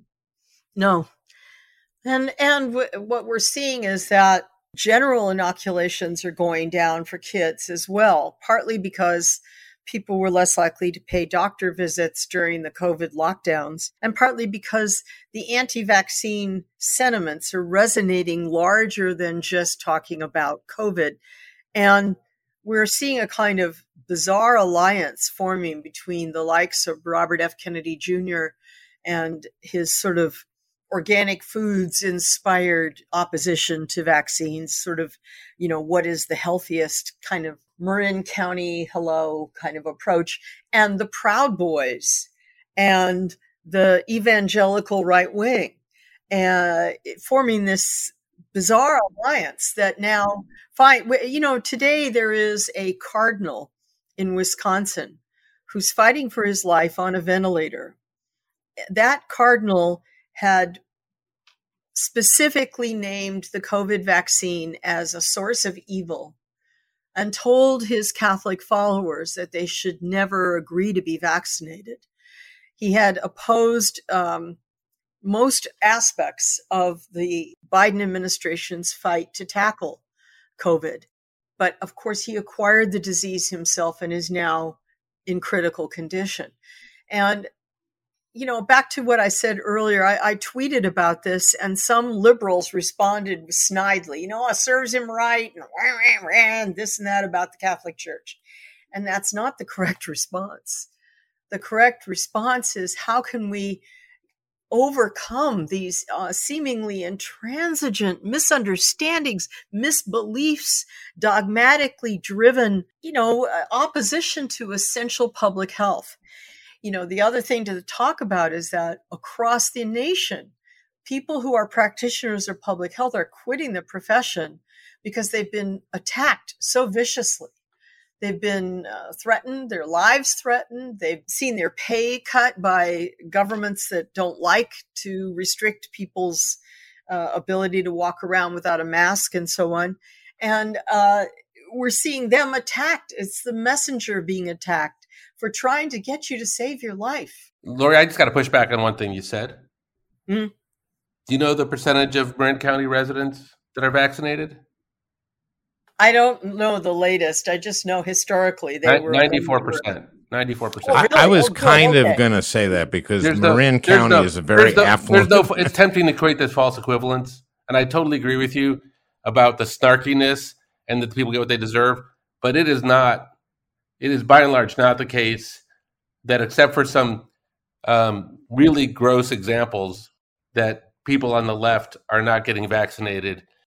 No. And and w- what we're seeing is that general inoculations are going down for kids as well, partly because people were less likely to pay doctor visits during the COVID lockdowns, and partly because the anti vaccine sentiments are resonating larger than just talking about COVID. And we're seeing a kind of bizarre alliance forming between the likes of Robert F. Kennedy Jr. and his sort of organic foods inspired opposition to vaccines, sort of, you know, what is the healthiest kind of Marin County hello kind of approach, and the Proud Boys and the evangelical right wing, uh, forming this bizarre alliance that now find you know today there is a cardinal in Wisconsin who's fighting for his life on a ventilator. That cardinal had specifically named the COVID vaccine as a source of evil and told his Catholic followers that they should never agree to be vaccinated. He had opposed um, most aspects of the Biden administration's fight to tackle COVID. But of course, he acquired the disease himself and is now in critical condition. And you know, back to what I said earlier, I, I, tweeted about this, and some liberals responded snidely, you know, it serves him right, and, and this and that about the Catholic Church. And that's not the correct response. The correct response is how can we overcome these uh, seemingly intransigent misunderstandings, misbeliefs, dogmatically driven, you know, uh, opposition to essential public health you know, the other thing to talk about is that across the nation, people who are practitioners of public health are quitting the profession because they've been attacked so viciously. They've been uh, threatened, their lives threatened. They've seen their pay cut by governments that don't like to restrict people's uh, ability to walk around without a mask and so on. And uh, we're seeing them attacked. It's the messenger being attacked for trying to get you to save your life. Laurie, I just got to push back on one thing you said. Mm. Do you know the percentage of Marin County residents that are vaccinated? I don't know the latest. I just know historically they were 94%. 94%. Oh, really? I, I, was oh, kind okay. of going to say that because there's Marin no, County no, is a very there's affluent. There's no, it's tempting to create this false equivalence. And I totally agree with you about the snarkiness and that people get what they deserve. But it is not it is by and large not the case that, except for some um, really gross examples, that people on the left are not getting vaccinated.